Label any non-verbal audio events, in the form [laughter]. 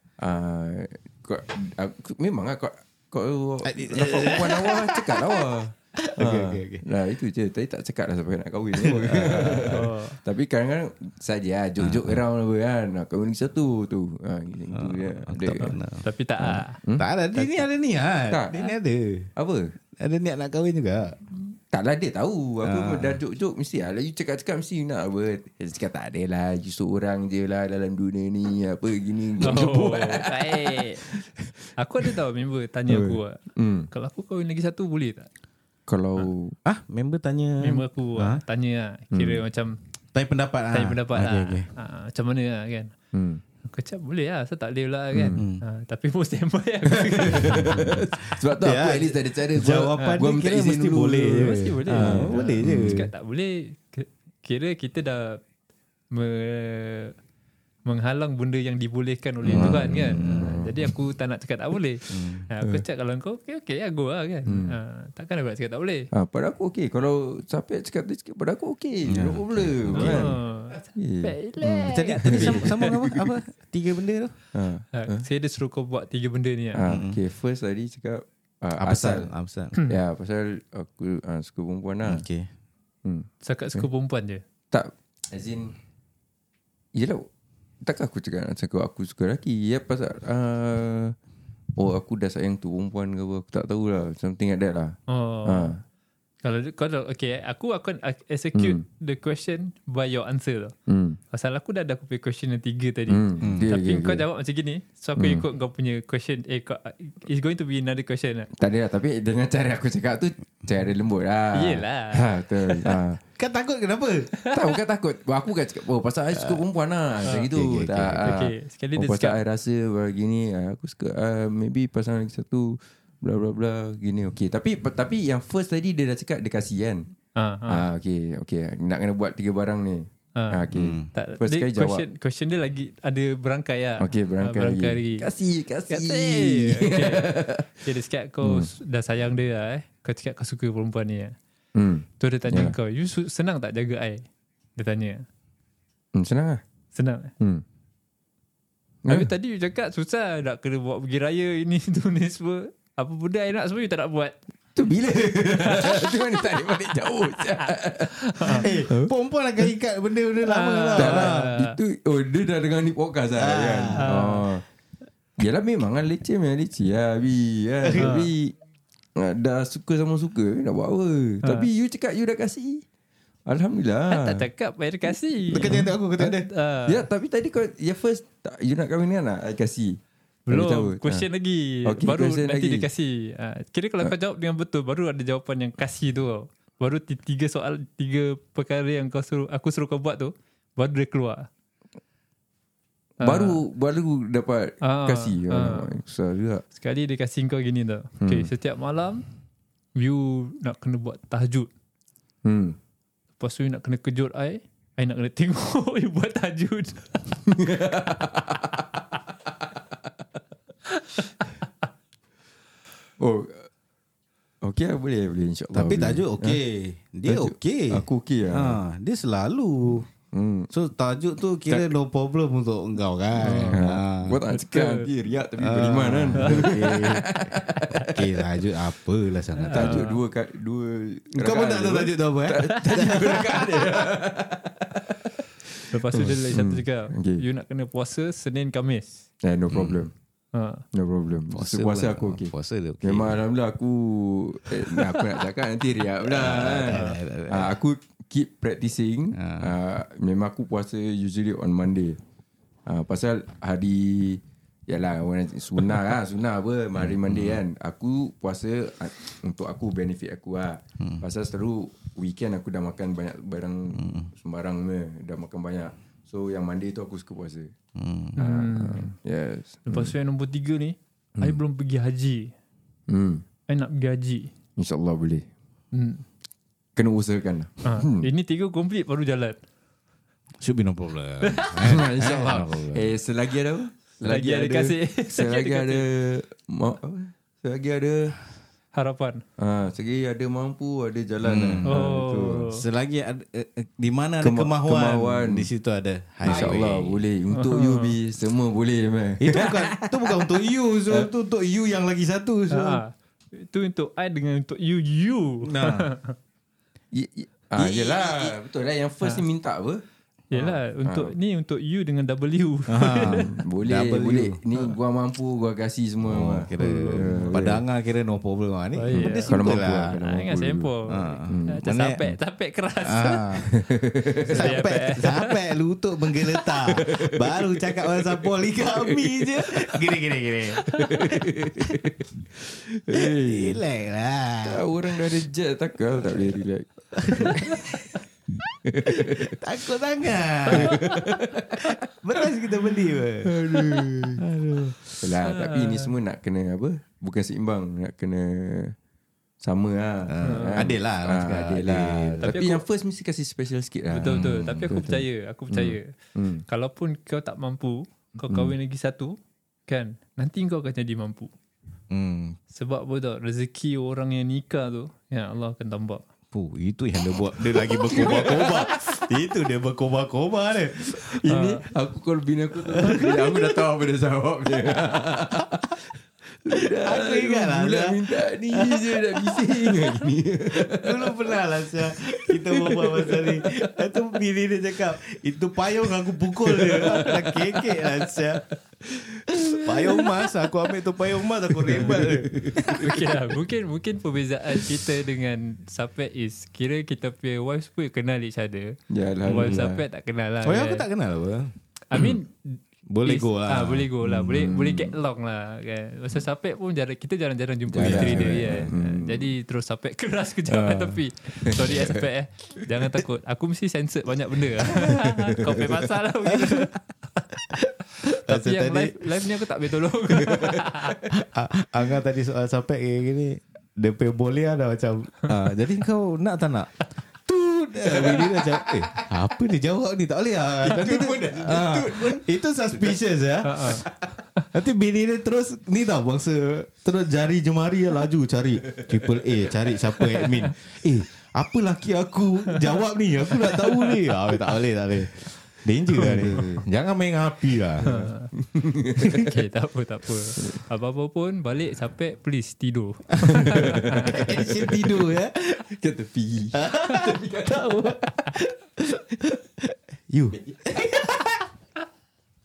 ah, kau- aku- Memang lah Kau Kau Dapat perempuan [laughs] lawa Cakap lawa Ah, Okay, Ah, okay, okay. Nah itu je Tadi tak cakap lah Sampai nak kahwin Ah. Oh. Tapi kadang-kadang Saja lah Jok-jok around apa kan Nak kahwin lagi satu tu ha, Itu je Aku Dia- tak pernah Tapi tak [laughs] ah. Tak ada Dia ni ada niat Hmm? Tak. Dia ni ada Apa Ada niat nak kahwin juga Taklah dia tahu Aku Ah. pun dah joke-joke Mesti lah You cakap-cakap mesti you nak apa Dia cakap tak ada lah You seorang je lah Dalam dunia ni Apa gini Oh, oh. baik. Aku ada tau member tanya aku ah. Hmm. Kalau aku kahwin lagi satu boleh tak? Kalau Ah member tanya Member aku ah, tanya ah, Hmm. kira macam Tanya pendapat ha. tanya pendapat okay, ha. lah. okay. Ah, macam mana lah kan. hmm. Aku cakap boleh lah Saya tak boleh pula kan ah, Tapi pun standby lah. aku [laughs] Sebab tu Ya, aku at least ada cara Gua- Jawapan gua dia minta kira izin mesti dulu. boleh je. Mesti boleh lah. Hmm, Ah, boleh je. Cakap tak boleh ki- Kira kita dah me- Menghalang benda yang dibolehkan oleh Hmm. Tuhan kan Ah, Jadi aku tak nak cakap tak boleh Ah, Aku Hmm. cakap kalau kau Okay okay ya go lah kan Ah, Takkan aku nak cakap tak boleh ha, Pada aku okey Kalau sampai cakap dia cakap Pada aku okey Ya, No problem kan? Ah, Yeah. Hmm, Macam ni tadi sama, sama apa? apa? Tiga benda tu ha. Ah, Saya dia suruh kau buat tiga benda Ya, ni Ah. Ha. lah. Okay first tadi cakap ah, Apasal Asal Apasal Ya pasal Aku ah, suka perempuan lah Okay hmm. Cakap Eh. suka perempuan je Tak As in Yelah Takkan aku cakap Macam kau aku suka lelaki Ya pasal uh, Oh aku dah sayang tu perempuan ke apa Aku tak tahulah Something like that lah Oh oh. ha. Ah. Kalau kau dah, okay, aku akan ac- Hmm. execute the question by your answer tau. hmm. Pasal aku dah ada aku punya question yang tiga tadi. Hmm. Hmm. Okay, Tapi okay, kau okay. jawab macam gini. So Hmm. aku ikut kau punya question. Eh, kau, it's going to be another question lah. Tak ada lah Tapi dengan cara aku cakap tu Cara lembut lah Yelah. [laughs] ha, Betul ha. Kau Kan takut kenapa? [laughs] Tak bukan takut Aku kan cakap oh, Pasal saya suka perempuan lah Macam gitu okay, okay, tak, ah. okay. Sekali oh, dia Pasal cakap- saya rasa Begini Aku suka ah, Maybe pasangan lagi satu Bla bla bla Gini okay Tapi tapi yang first tadi Dia dah cakap Dia kasih kan Ha, ha. Ah, okay, okay. Nak kena buat tiga barang ni. Ah. Ah, okay. Tak, First dia sekali jawab. question, question dia lagi ada berangkai lah. Okay, berangkai, Ah, berangkai lagi. lagi. Kasih, kasih. [laughs] Okay. okay, dia cakap kau hmm. dah sayang dia lah eh. Kau cakap kau suka perempuan ni lah. Hmm. Tu dia tanya Yeah. kau, you su- senang tak jaga I? Dia tanya. hmm senang lah. Senang eh? Hmm. Yeah. Habis tadi you cakap susah nak kena buat pergi raya ini [laughs] tu ni semua. Apa benda I nak semua you tak nak buat. Tu [laughs] bila? tu mana tarik balik jauh. eh, perempuan akan ikat benda-benda lama Ah. lah. tak lah. Itu, oh dia dah dengan ni podcast lah. Kan? Ah. Oh. Yalah memang kan leceh memang leceh lah. Bi, kan? Tapi ah, dah suka sama suka nak buat Ah. apa. Tapi you cakap you dah kasih. I Alhamdulillah. tak cakap bayar kasih. Dia kata untuk aku, kata dia. Ah, Ah. Ya tapi tadi kau Ya first tak, You nak kahwin kan I kasih belum question lagi. Ha. Okay, baru question nanti lagi. Ha. dia kasih. Ah, kira kalau kau jawab dengan betul baru ada jawapan yang kasih tu. Tau. Baru ti- tiga soal tiga perkara yang kau suruh aku suruh kau buat tu baru dia keluar. Ha. Ah. Baru Baru dapat Ah, Kasih Hmm. ah. Alamak, Susah juga Sekali dia kasih kau gini tau. Okay, setiap malam you nak kena buat tahajud. Hmm Lepas tu you nak kena kejut I I nak kena [laughs] tengok You buat tajud Oh Okay lah boleh Boleh insyaAllah Tapi boleh. Eh? tajuk okey. Dia Tajuk. okey. Aku okey lah Ah. ha. Ha, dia selalu. hmm. So tajuk tu kira no problem untuk engkau kan. Ha. [laughs] Gua Ah, tak nak cakap Nanti riak tapi Ah. beriman kan Ah. Okey. Okey, tajuk lah apalah sangat. Tajuk dua kat Dua Kau pun tak tahu tajuk tu apa eh? Lepas tu dia lagi satu cakap Hmm. Okay. You nak kena puasa Senin Kamis Eh no problem ha. No problem Puasa, puasa Hmm. lah. aku okey Puasa dia okey. Memang Alhamdulillah aku eh, nah, Aku nak cakap nanti riak pula kan. Ah, Aku keep practicing Ah, Memang aku puasa usually on Monday Ah, Pasal hari Yalah orang nak- Sunnah lah Sunnah apa Hari Monday kan Aku puasa ah, Untuk aku benefit aku lah Pasal seru Weekend aku dah makan banyak barang Sembarang ni Dah makan banyak Hmm. So yang Monday tu aku suka puasa Ah, Yes Lepas tu yang nombor tiga ni hmm. I belum pergi haji. Hmm. I nak pergi haji. InsyaAllah boleh. Hmm. Kena usahakan lah. Ha, Ini tiga complete baru jalan. Should be no Oh. problem. [laughs] InsyaAllah. eh, selagi ada apa? Selagi ada kasih. [laughs] Selagi ada... Ma- apa? Selagi ada... Harapan. Ah, selagi ada mampu, ada jalan hmm. lah. Ah, betul. Oh. Selagi ada, eh, eh, di mana ada Kema- kemahuan, kemahuan. di situ ada InsyaAllah highway. boleh. Untuk you, [laughs] Bi. Semua boleh, man. Itu bukan itu bukan untuk you, so itu untuk you yang lagi satu. So. [laughs] Ha. Itu untuk I dengan untuk you you. [laughs] Nah. Ah, yelah. Betul lah. Yang first ni minta apa? Yalah untuk ni untuk you dengan W. [laughs] Ha. Boleh, Double boleh. Ni gua mampu, gua kasih semua. Ha. Oh, Oh, kira pada Anga kira no problem ah ni. Oh, ya. Benda Kalau mampu simple lah. lah. Ha, dengan sempur. Ha. Macam Mana- sapek, sapek keras. Ah. sampai sampai lutut menggeletar. Baru cakap pasal poligami je. Gini gini gini. Relax lah. Ah, orang dah ada jet takal tak boleh relax. Takut [laughs] sangat. Beras kita beli apa? Lah, tapi ni semua nak kena apa? Bukan seimbang, nak kena sama lah. Ah, adil lah orang Ah, cakap, adil lah. adil. Tapi, Tapi aku- yang first mesti kasih special sikit [laughs] lah. Hmm. Betul betul. Tapi aku percaya, aku percaya. Kalaupun kau tak mampu, kau kahwin lagi satu, kan? Nanti kau akan jadi mampu. Hmm. Sebab apa tau, rezeki orang yang nikah tu, ya Allah akan tambah. Puh, itu yang dia buat. Dia lagi [laughs] berkobar-kobar. itu dia berkobar-kobar dia. Ini aku call bini aku [laughs] tu. bila aku dah tahu apa dia jawab dia. Aku ingat lah. Bulan Zah. minta ni je dah bising [laughs] lagi ni. Dulu pernah lah Syah Kita berbual pasal ni Lepas tu Billy dia cakap Itu payung aku pukul dia Aku dah kekek lah Syah Payung mas Aku ambil tu payung mas Aku rebat dia [laughs] Okey lah. Mungkin mungkin perbezaan kita dengan Sapet is kira kita punya wives pun kenal each other. Yalah. Wives Sapet tak kenal lah. Oh ya kan? aku tak kenal apa I mean Boleh is- go lah Ah, boleh go lah. Boleh boleh get along lah kan. Pasal Sapek pun jarang kita jarang-jarang jumpa Jarang, isteri dia jarang. Hmm. Ah. ya. Jadi terus Sapek keras kejap uh. tapi sorry eh, Sapek eh. Jangan takut. Aku mesti sensor banyak [laughs] benda. lah. Kau punya pasal lah begitu. tapi Pasal yang tadi- live live ni aku tak boleh tolong. [laughs] Ah, Angga tadi soal sampai kayak gini Dia punya boleh lah dah macam ah, Jadi kau nak tak nak Tut Ah, Billy dia macam Eh apa dia jawab ni Tak boleh lah Nanti dia- ah, Itu suspicious ya Nanti Billy dia terus Ni tau bangsa Terus jari jemari dia Laju cari Triple A Cari siapa admin Eh apa laki aku Jawab ni Aku nak tahu ni ah, Tak boleh tak boleh Danger lah ni Jangan main api lah okay, tak apa, tak apa. Apa-apa pun balik Sapek please tidur. Action tidur ya Ke tepi. You